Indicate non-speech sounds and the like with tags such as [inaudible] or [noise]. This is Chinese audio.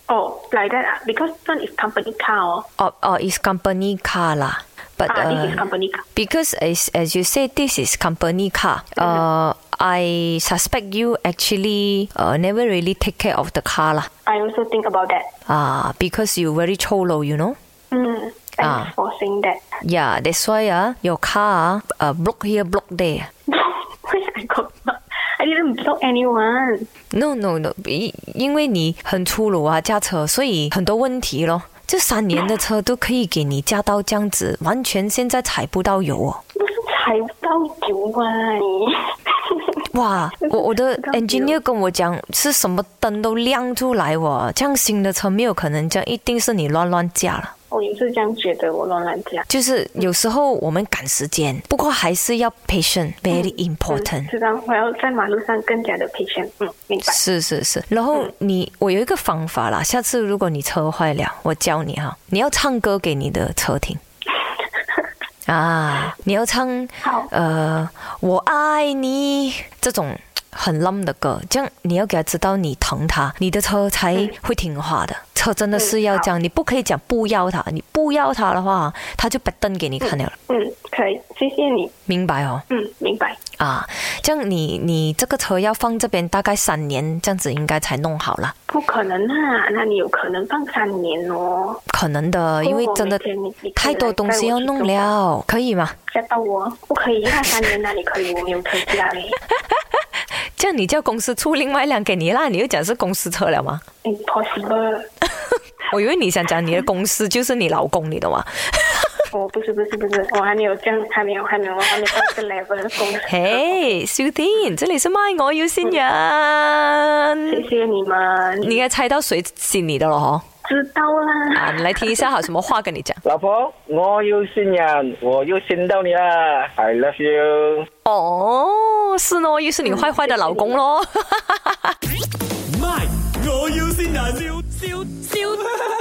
Oh, like that. ah, Because this one is company car. Oh. Or, or it's company car lah. But Ah, uh, this is company car. Because as, as you said, this is company car. Uh, I suspect you actually uh, never really take care of the car lah. I also think about that. Uh, because you very cholo, you know. Mm, thanks Ah. for saying that. [laughs] Yeah, that's why uh, your car uh, block here, block there. I got. I didn't block anyone. [laughs] No no no，因因为你很粗鲁啊，驾车，所以很多问题咯。这三年的车都可以给你驾到这样子，完全现在踩不到油哦。不是踩不到油啊你！ [laughs] 哇，我我的高级哦 engineer 跟我讲，是什么灯都亮出来哦，这样新的车没有可能这样，一定是你乱乱驾了。我也是这样觉得，我乱乱讲。就是有时候我们赶时间，不过还是要 patient，very 嗯 important。知道，我要在马路上更加的 patient。嗯，明白。是是是，然后你我有一个方法啦，下次如果你车坏了，我教你哈，你要唱歌给你的车 [laughs] 听。啊，你要唱好呃我爱你这种很 lum 的歌，这样你要给他知道你疼他，你的车才会听话的。车真的是要这样，你不可以讲不要他，你不要他的话，他就摆灯给你看了，嗯，可以，谢谢你。明白哦？嗯，明白。啊，这样你你这个车要放这边大概三年，这样子应该才弄好了。不可能啊，那你有可能放三年哦。可能的，因为真的哦明天你你可太以多东西要弄了，可以吗？吓到我，不可以，那三年哪里可以？我没有啊车驾嘞。这样你叫公司出另外一辆给你啦，你又讲是公司车了吗？ [laughs] Impossible！我以为你想讲你的公司就是你老公，你懂 [laughs] 吗？我哦不是不是不是，我还没有这样，还没有还没有还没到这个 level 的公司。嘿，小天，这里是麦，我要新人。 [laughs] 谢谢你们，你应该猜到谁是你的了哦。知道啦。啊，你来听一下，还有什么话跟你讲？老婆，我又信人，我又信到你啦！I love you。哦，是哦，又是 [laughs] 嗯你坏坏的老公咯。卖，我要先人，笑笑